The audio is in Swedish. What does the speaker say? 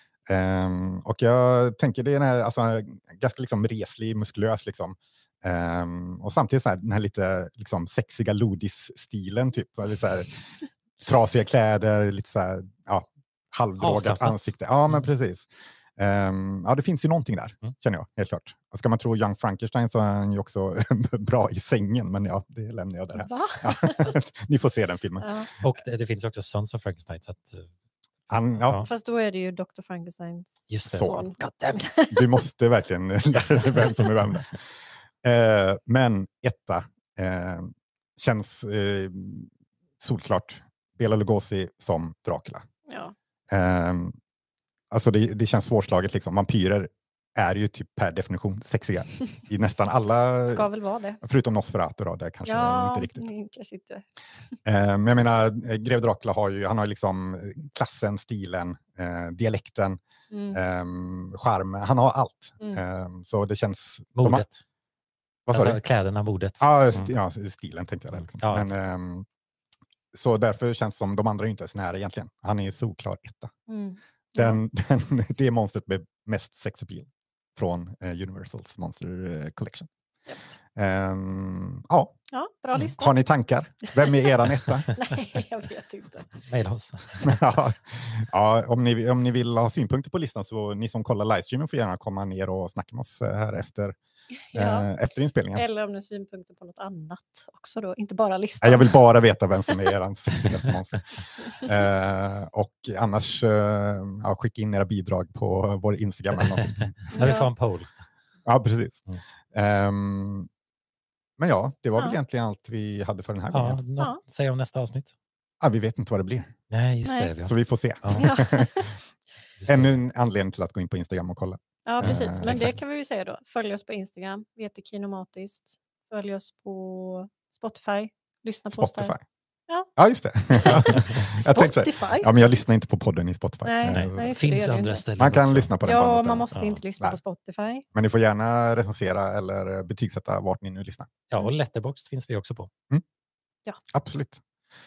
Ehm, och jag tänker det är den här, alltså, ganska liksom reslig, muskulös liksom. Ehm, och samtidigt så här, den här lite liksom, sexiga lodis-stilen, typ. Lite så här, trasiga kläder, lite så här, ja, halvdrogat ansikte. Ja, men Mm. precis. Ehm, ja, det finns ju någonting där, Mm. känner jag, helt klart. Och ska man tro Young Frankenstein så är han ju också bra i sängen, men ja, det lämnar jag där. Va? Ja, ni får se den filmen. Ja. Och det, det finns också Sons of Frankenstein. Så att, eh, Han, ja, Ja. Fast då är det ju Dr. Frankensteins just det. Son. God damn it. Du måste verkligen lära dig vem som är vem. Eh, men etta eh, känns eh, solklart Bela Lugosi som Dracula. Ja. Eh, alltså det, det känns svårslaget. Liksom. Vampyrer är ju typ per definition sexiga i nästan alla, Ska väl vara det. förutom Nosferatu då, där kanske Ja, inte riktigt. nej, kanske inte. Eh, men jag menar, eh, Grev Dracula har ju, han har liksom eh, klassen, stilen, eh, dialekten, Mm. eh, charmen, han har allt. Mm. Eh, så det känns... har- Modet. Vad sa Alltså du? kläderna, modet. Ja, Mm. sti, ja, stilen tänkte jag. Där, liksom. Ja. Men, ehm, så därför känns det som de andra är inte ens nära egentligen. Han är ju solklar etta. Mm. Ja. Den, den, det är monstret med mest sex appeal från eh, Universals Monster eh, Collection. Japp. Ehm, ja, Ja, bra lista. har ni tankar? Vem är eran etta? Nej, jag vet inte. Maila oss. ja, ja, om, ni, om ni vill ha synpunkter på listan så ni som kollar livestreamen får gärna komma ner och snacka med oss eh, här efter, Ja. eh, efter inspelningen. Eller om ni har synpunkter på något annat också då, inte bara listan. Jag vill bara veta vem som är er sexigaste monster. Eh, och annars, eh, ja, skicka in era bidrag på vår Instagram eller någonting. När vi får en poll. Ja, precis. Mm. Ehm, men ja, det var väl egentligen allt vi hade för den här Ja, gången. Ja. säg om nästa avsnitt. Ah, vi vet inte vad det blir, Nej, just Nej. det. Vi har, så vi får se. Ännu en anledning till att gå in på Instagram och kolla. Ja, precis. Eh, Men det exakt. kan vi ju säga då. Följ oss på Instagram, vi heter Kinomatiskt. Följ oss på Spotify. Lyssna på oss Spotify. där. Ja. ja just det. jag tänkte, så här, Spotify? ja, men jag lyssnar inte på podden i Spotify. Nej, Eh, nej, det, det finns det andra ställen Man kan också. lyssna på den på andra Ja, ställen. man måste Ja. inte lyssna Nej. på Spotify. Men ni får gärna recensera eller betygsätta vart ni nu lyssnar. Ja, och Letterboxd finns vi också på. Absolut.